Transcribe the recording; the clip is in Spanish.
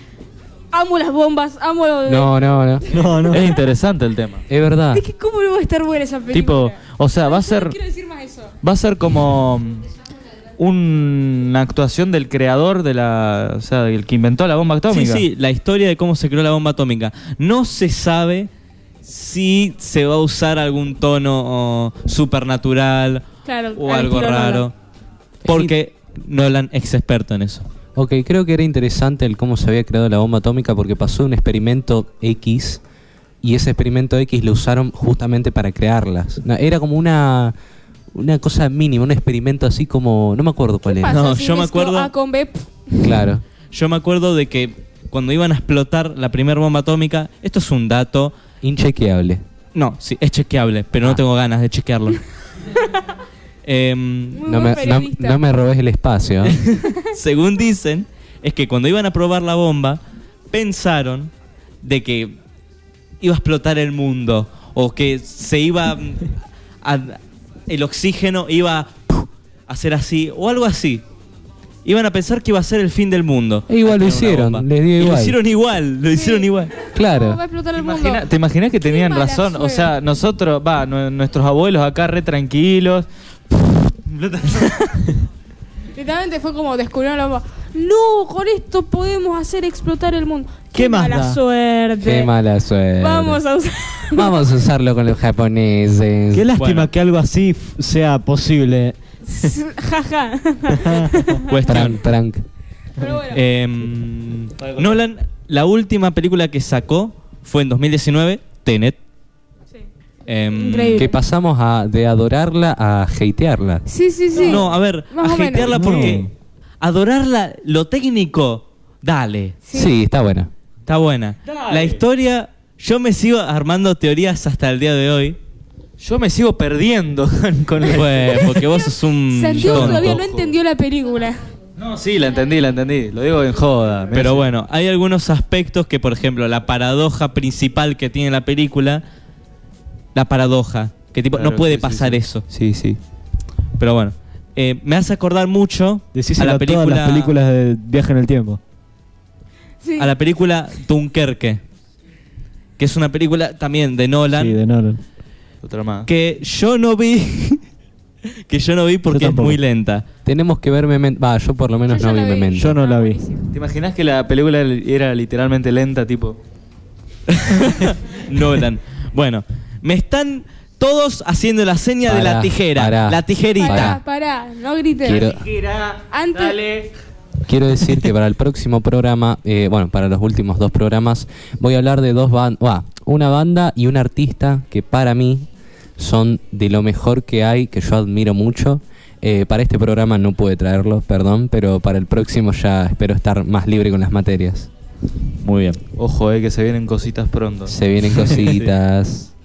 amo las bombas, amo... No, no, no. No, no. Es interesante el tema. Es verdad. Es que cómo no va a estar buena esa película. Tipo, o sea, va a Yo no ser quiero decir más eso. va a ser como mm, una actuación del creador de la, o sea, del que inventó la bomba atómica. Sí, sí, la historia de cómo se creó la bomba atómica. No se sabe si se va a usar algún tono oh, supernatural Claro, o al algo estilo Nolan. raro. Porque Nolan es experto en eso. Ok, creo que era interesante el cómo se había creado la bomba atómica porque pasó un experimento X y ese experimento X lo usaron justamente para crearlas. No, era como una, una cosa mínima, un experimento así como... No me acuerdo cuál ¿Qué era. pasa No, si yo me mezclo acuerdo- A con B, pff, Claro. Yo me acuerdo de que cuando iban a explotar la primera bomba atómica, esto es un dato. Inchequeable. No, sí, es chequeable, pero no tengo ganas de chequearlo. Em, muy No buen me, no, periodista. no me robes el espacio. ¿eh? según dicen, es que cuando iban a probar la bomba, pensaron de que iba a explotar el mundo o que se iba mm, a- el oxígeno iba a ¡puf! hacer así o algo así. Iban a pensar que iba a ser el fin del mundo. E igual Al lo tirar una hicieron, bomba. les dio Y Lo igual. hicieron igual, lo hicieron igual. Claro. Va a explotar ¿Te el mundo. imagina- ¿Te imaginas que Qué tenían mala razón? O suerte. sea, nosotros, va, nue- nuestros abuelos acá re tranquilos. Literalmente fue como descubrieron la bomba. No, con esto podemos hacer explotar el mundo. ¿Qué más mala da? suerte. Qué mala suerte. Vamos a usar. Vamos a usarlo con los japoneses. Qué lástima Bueno. que algo así f- sea posible. Jaja. Cuestión. Prank, prank. Pero bueno. Em, Nolan, la última película que sacó fue en 2019, Tenet. sí. Em, Increíble. Que pasamos a, de adorarla a hatearla. Sí, sí, sí. No, a ver, Más a o menos. hatearla No. porque adorarla, lo técnico, dale, Sí, está buena. está buena. La historia, yo me sigo armando teorías hasta el día de hoy. Yo me sigo perdiendo con, con la- Fue porque vos sos un Santiago tonto. todavía no entendió la película. No, sí, la entendí, la entendí. Lo digo en joda. me Pero hace- bueno, hay algunos aspectos que, por ejemplo, la paradoja principal que tiene la película, la paradoja, que tipo, no Claro, puede sí, sí, pasar sí. eso. Sí, sí. Pero bueno, eh, me hace acordar mucho a Decíselo la a película, todas las películas de viaje en el tiempo. Sí. a la película Dunkerque, que es una película también de Nolan, Sí, de Nolan. Otra más. que yo no vi, que yo no vi porque es tampoco. muy lenta. Tenemos que ver Memento. Va, yo por lo menos Yo ya no vi la vi. Memento. Yo no la vi. Buenísimo. ¿Te imaginas que la película era literalmente lenta, tipo? Nolan. Bueno, me están todos haciendo la seña de la Pará, tijera, pará. la tijerita. Pará, pará, no grites. Quiero, Antes. quiero decir que para el próximo programa, eh, bueno, para los últimos dos programas, voy a hablar de dos bandas. una banda y un artista que para mí son de lo mejor que hay, que yo admiro mucho. Eh, para este programa no pude traerlo, perdón, pero para el próximo ya espero estar más libre con las materias. Muy bien. Ojo, eh, que se vienen cositas pronto. Se vienen cositas.